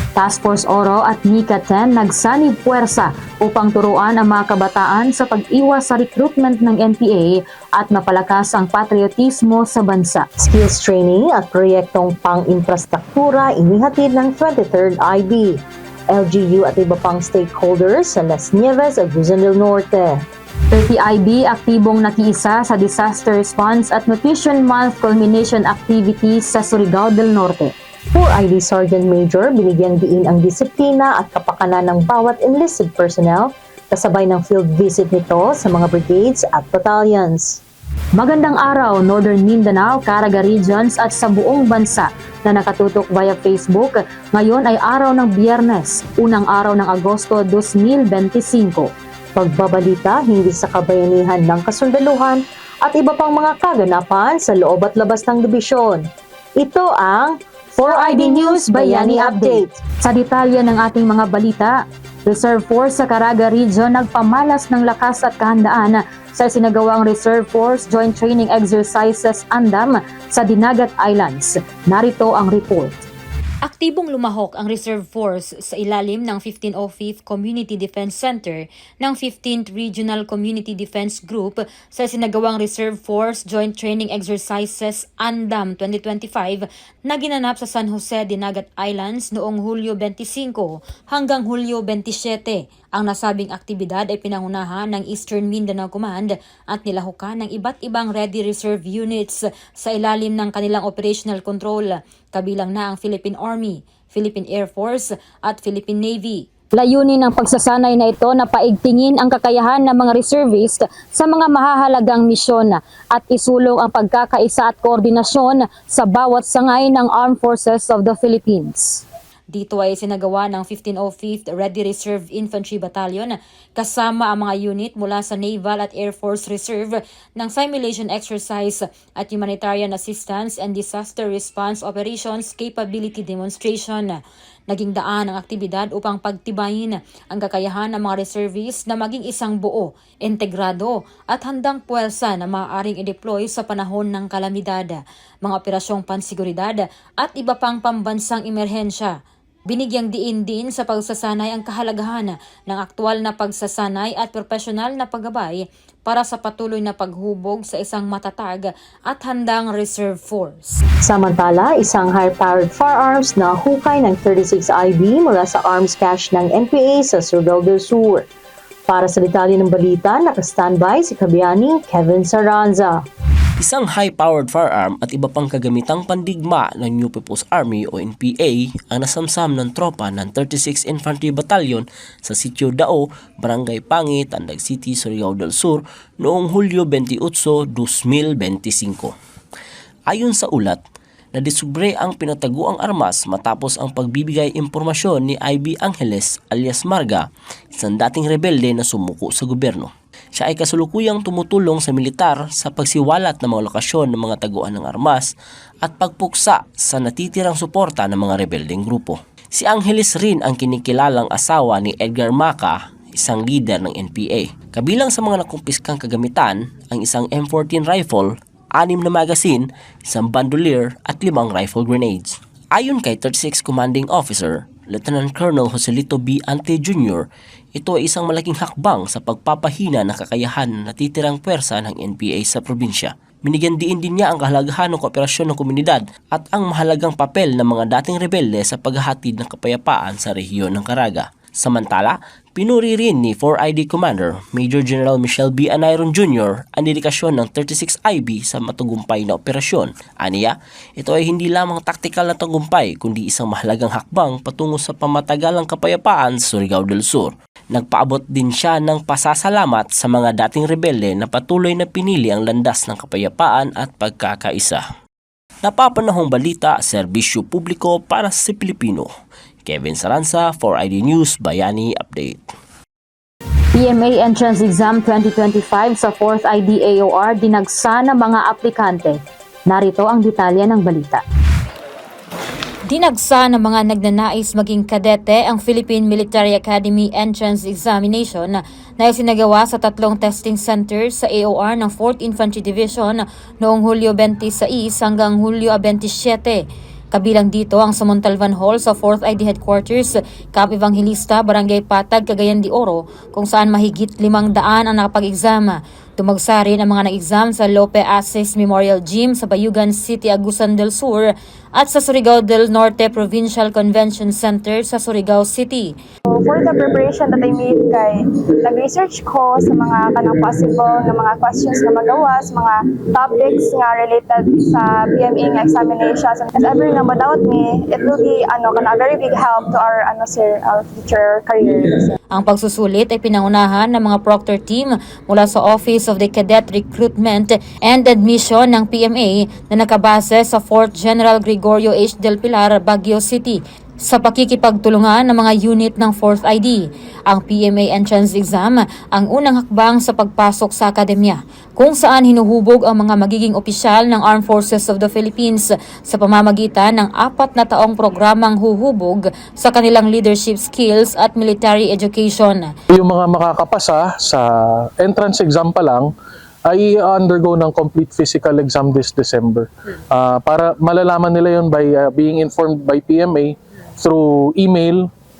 Task Force Oro at Nika 10 nagsanib puwersa upang turuan ang mga kabataan sa pag-iwas sa recruitment ng NPA at mapalakas ang patriotismo sa bansa. Skills training at proyektong pang-infrastruktura inihatid ng 23rd IB. LGU at iba pang stakeholders sa Las Nieves, Agusan del Norte. 30 IB aktibong nakiisa sa Disaster Response at Nutrition Month Culmination Activities sa Surigao del Norte. 4 ID Sergeant Major binigyan diin ang disiplina at kapakanan ng bawat enlisted personnel kasabay ng field visit nito sa mga brigades at battalions. Magandang araw Northern Mindanao, Caraga Regions at sa buong bansa na nakatutok via Facebook. Ngayon ay araw ng Biyernes, unang araw ng Agosto 2025. Pagbabalita hindi sa kabayanihan ng kasundaluhan at iba pang mga kaganapan sa loob at labas ng dibisyon. Ito ang 4ID News Bayani Update. Sa detalye ng ating mga balita, Reserve Force sa Caraga Region nagpamalas ng lakas at kahandaan sa sinagawang Reserve Force Joint Training Exercises Andam sa Dinagat Islands. Narito ang report. Aktibong lumahok ang Reserve Force sa ilalim ng 1505th Community Defense Center ng 15th Regional Community Defense Group sa sinagawang Reserve Force Joint Training Exercises ANDAM 2025 na ginanap sa San Jose, Dinagat Islands noong Hulyo 25 hanggang Hulyo 27. Ang nasabing aktibidad ay pinangunahan ng Eastern Mindanao Command at nilahukan ng iba't ibang Ready Reserve Units sa ilalim ng kanilang operational control, kabilang na ang Philippine Army, Philippine Air Force at Philippine Navy. Layunin ng pagsasanay na ito na paigtingin ang kakayahan ng mga reservist sa mga mahahalagang misyon at isulong ang pagkakaisa at koordinasyon sa bawat sangay ng Armed Forces of the Philippines. Dito ay sinagawa ng 1505th Ready Reserve Infantry Battalion kasama ang mga unit mula sa Naval at Air Force Reserve ng Simulation Exercise at Humanitarian Assistance and Disaster Response Operations Capability Demonstration. Naging daan ang aktibidad upang pagtibayin ang kakayahan ng mga reservists na maging isang buo, integrado at handang puwersa na maaaring i-deploy sa panahon ng kalamidad, mga operasyong pansiguridad at iba pang pambansang emerhensya. Binigyang diin din sa pagsasanay ang kahalagahan ng aktwal na pagsasanay at profesional na paggabay para sa patuloy na paghubog sa isang matatag at handang reserve force. Samantala, isang high-powered firearms na hukay ng 36 IB mula sa arms cache ng NPA sa Surigao del Sur. Para sa detalye ng balita, naka-standby si Kabiani Kevin Saranza. Isang high-powered firearm at iba pang kagamitang pandigma ng New People's Army o NPA ang nasamsam ng tropa ng 36 Infantry Battalion sa Sitio Dao, Barangay Pangi, Tandag City, Surigao del Sur noong Hulyo 28, 2025. Ayon sa ulat, nadisubre ang pinataguang armas matapos ang pagbibigay impormasyon ni IB Angeles alias Marga, isang dating rebelde na sumuko sa gobyerno. Siya ay kasulukuyang tumutulong sa militar sa pagsiwalat ng mga lokasyon ng mga taguan ng armas at pagpuksa sa natitirang suporta ng mga rebeldeng grupo. Si Angeles rin ang kinikilalang asawa ni Edgar Maca, isang leader ng NPA. Kabilang sa mga nakumpiskang kagamitan ang isang M14 rifle, anim na magazine, isang bandolier at limang rifle grenades. Ayon kay 36 Commanding Officer, Lieutenant Colonel Joselito B. Ante Jr., ito ay isang malaking hakbang sa pagpapahina ng kakayahan ng natitirang pwersa ng NPA sa probinsya. Binigyan diin din niya ang kahalagahan ng kooperasyon ng komunidad at ang mahalagang papel ng mga dating rebelde sa paghahatid ng kapayapaan sa rehiyon ng Caraga. Samantala, pinuri rin ni 4ID Commander Major General Michelle B. Anayron Jr. ang dedikasyon ng 36 IB sa matugumpay na operasyon. Aniya, ito ay hindi lamang taktikal na tagumpay kundi isang mahalagang hakbang patungo sa pamatagalang kapayapaan sa Surigao del Sur. Nagpaabot din siya ng pasasalamat sa mga dating rebelde na patuloy na pinili ang landas ng kapayapaan at pagkakaisa. Napapanahong balita, serbisyo publiko para sa Pilipino. Kevin Saranza for ID News Bayani Update. PMA Entrance Exam 2025 sa 4th IDAOR dinagsa ng mga aplikante. Narito ang detalye ng balita. Dinagsa ng mga nagnanais maging kadete ang Philippine Military Academy Entrance Examination na isinagawa sa tatlong testing centers sa AOR ng 4th Infantry Division noong Hulyo 26 hanggang Hulyo 27. Kabilang dito ang sa Montalvan Hall sa 4th ID Headquarters, Camp Evangelista, Barangay Patag, Cagayan de Oro, kung saan mahigit limang daan ang nakapag-exam. Tumagsa rin ang mga nag-exam sa Lope Aces Memorial Gym sa Bayugan City, Agusan del Sur at sa Surigao del Norte Provincial Convention Center sa Surigao City. For the preparation that I made kay nag-research ko sa mga kanang possible na mga questions na magawa sa mga topics nga related sa PMA nga examinations. If ever nga ma-doubt me, it will be ano kana very big help to our ano sir, our future careers. Ang pagsusulit ay pinangunahan ng mga proctor team mula sa Office of the Cadet Recruitment and Admission ng PMA na nakabase sa Fort General Gregorio H. Del Pilar, Baguio City sa pakikipagtulungan ng mga unit ng 4th ID. Ang PMA entrance exam ang unang hakbang sa pagpasok sa akademya kung saan hinuhubog ang mga magiging opisyal ng Armed Forces of the Philippines sa pamamagitan ng apat na taong programang huhubog sa kanilang leadership skills at military education. yung mga makakapasa sa entrance exam pa lang ay undergo ng complete physical exam this December. Ah, para malalaman nila yun by ah, being informed by PMA through email